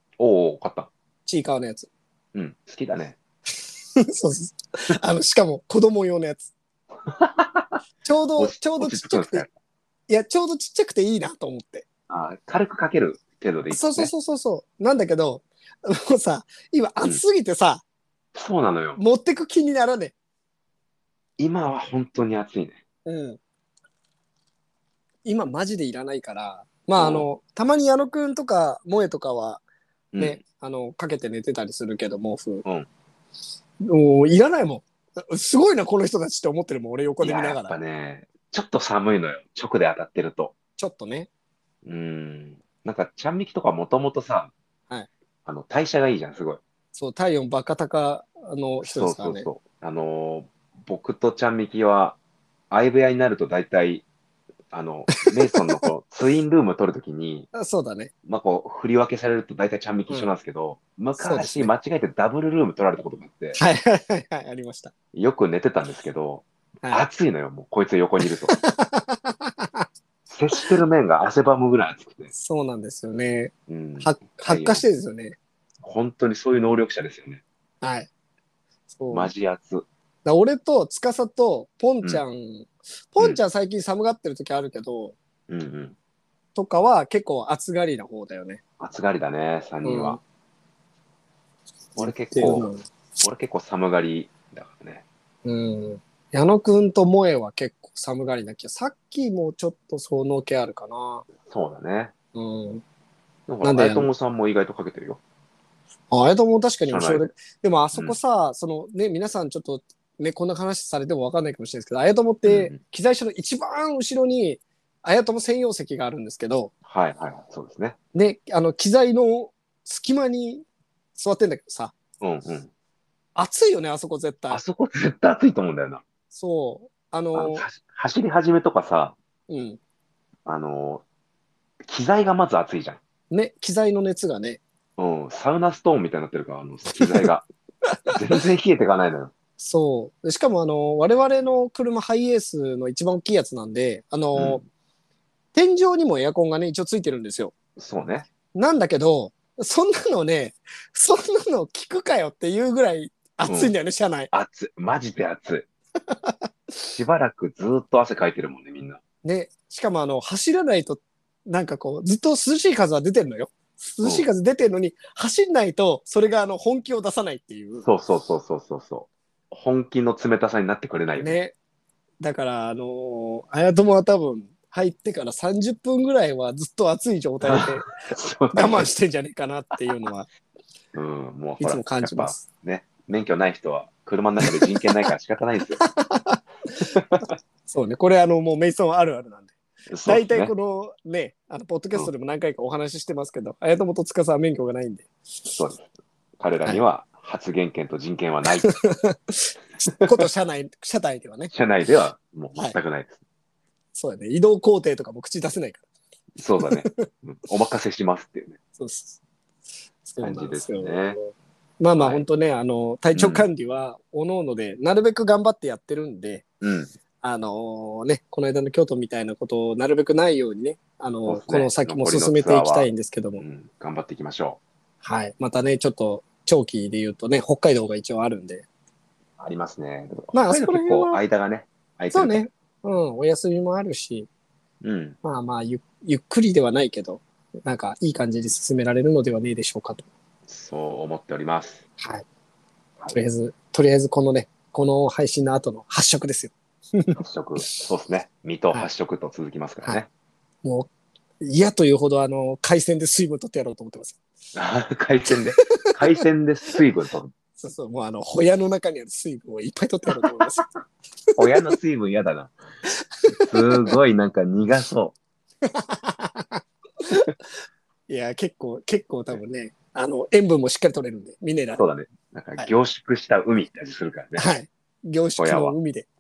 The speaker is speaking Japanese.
おお、買った。チーカーのやつ。 うん。好きだね。そうそうあの、しかも子供用の やつ。ちょうど、落ちょうどち落っ着ちゃくんくですかて、いや、ちょうどちっちゃくていいなと思って。あー軽くかける程度でいい、ね。そうそうそうそうそう。なんだけど、もうさ、今暑すぎてさ、う。そうなのよ。持ってく気にならね今は本当に暑いね。え。うん。今マジでいらないから、まああの、たまに矢野くんとか萌えとかは、うん、ね、あの、かけて寝てたりするけど、毛布。うんもういらないもん。すごいな、この人たちって思ってるもん、俺横いでや見なやがっぱら。ね、ちょっと寒いのよ。直で当たってると。ちょっとね。うん。なんか、ちゃんみきとかもともとさ、はいあの代謝がいいじゃん、すごい。そう、体温バカ高の人ですからそうそうね。そう。あのー僕とちゃんみきは、相部屋になると大体、あ の、メイソンのこうツインルーム取るときに、あそうだね。まあ、こう、振り分けされると大体ちゃんみき一緒なんですけど、そうです昔、ね間違えてダブルルーム取られたことがあって、はいはいはいはい、ありました。よく寝てたんですけど、はい、暑いのよ、もう、こいつ横にい ると。接してる面が汗ばむぐらい暑くて。そうなんですよね。うん。は発火してるんですよね。本当にそういう能力者ですよね。はい。そうマジ暑。だ俺と司とポンちゃん、ポンちゃん最近寒がってる時あるけど、うんうん。とかは結構暑がりな方だよね。暑がりだね、3人は。俺って結いう構のは俺結構寒がりだからね。うん。矢野くんと萌えは結構寒がりな気が。さっきもちょっとその気あるかな。そうだね。うん。なんなか、んで大友さんも意外とかけてるよ。ああれとも確かにお知らなでい。でもあそこさ、そのね、皆さんちょっとね、こんな話されてもわかんないかもしれないですけど、あやともってうん機材車の一番後ろに、綾友専用席があるんですけど、はいはい。そうですね。で、あの、機材の隙間に座ってんだけどさ、うんうん。暑いよね、あそこ絶対あ。そこ絶対暑いと思うんだよな。そう。ああのの、はし走り始めとかさ、うん。あの、機材がまず暑いじゃん。ね、機材の熱がね、うん、サウナストーンみたいになってるから、あの、機材 が。全然冷えていかないのよ。そう。でしかも、あの、我々の車ハイエースの一番大きいやつなんで、あの、天井にもエアコンがね、一応ついてるんですよ。そうね。なんだけど、そんなのね、そんなの聞くかよっていうぐらい暑いんだよね、車内。暑い。マジで暑い。しばらくずーっと汗かいてるもんね、みんな。ね、しかもあの、走らないと、なんかこう、ずっと涼しい風は出てるのよ。涼しい風出てるのに、走んないと、それがあの、本気を出さないっていう。そうそうそうそうそうそう。本気の冷たさになってくれないよね。ね。だから、あのー、あやともは多分、入ってから30分ぐらいはずっと暑い状態で そう我慢してんじゃねえかなっていうのは、うん、もうほいらつも感 じます。やっぱね、免許ない人は車の中で人権ないから仕方ないんです よ。そうね。これ、あの、もうメイソンあるあるなんで。そうで大すね体このね、あの、ポッドキャストでも何回かお話ししてますけど、あやともとつかさんは免許がないんで、 そうです。彼らには発言権と人権はない。こと社内、社内ではね、社内ではもう全くないです。そうだね。移動工程とかも口出せないから。そうだね、 うんお任せしますっていうね。そうです。そうなんですよ感じですねまあまあ、はい本当ね、あの、体調管理は、おのので、なるべく頑張ってやってるんで、うん。あのーね、この間の京都みたいなことをなるべくないようにね、あのーそうですねこの先も進めていきたいんですけどうも、ん、頑張っていきましょはい。またね、ちょっと、長期で言うとね、北海道が一応あるんで、う。ありますね。ま北海道ああそこら結辺は構間がね、空いてそうるからね、うん、お休みもあるし、うん。まあまあゆ、ゆっくりではないけど、なんか、いい感じに進められるのではねえでしょうかと。そう思っております。はい。はいとりあえず、とりあえずこのね、この配信の後の発色ですよ。発色、そうですね。水戸発色と続きますからね。もう、嫌というほど、あの、海鮮で水分取ってやろうと思ってます。 海鮮で、海鮮で水分とる。そうそう、もうあの、ホヤの中にある水分をいっぱい取ってやろうと思い ます。親の水分嫌だな。すごいなんか苦そいや、結構、結構多分ね、あの、塩分もしっかり取れるんで、ミネラう。ルそ。うだね。なんか凝縮した海って味するからね。はい。凝縮ホヤのは海で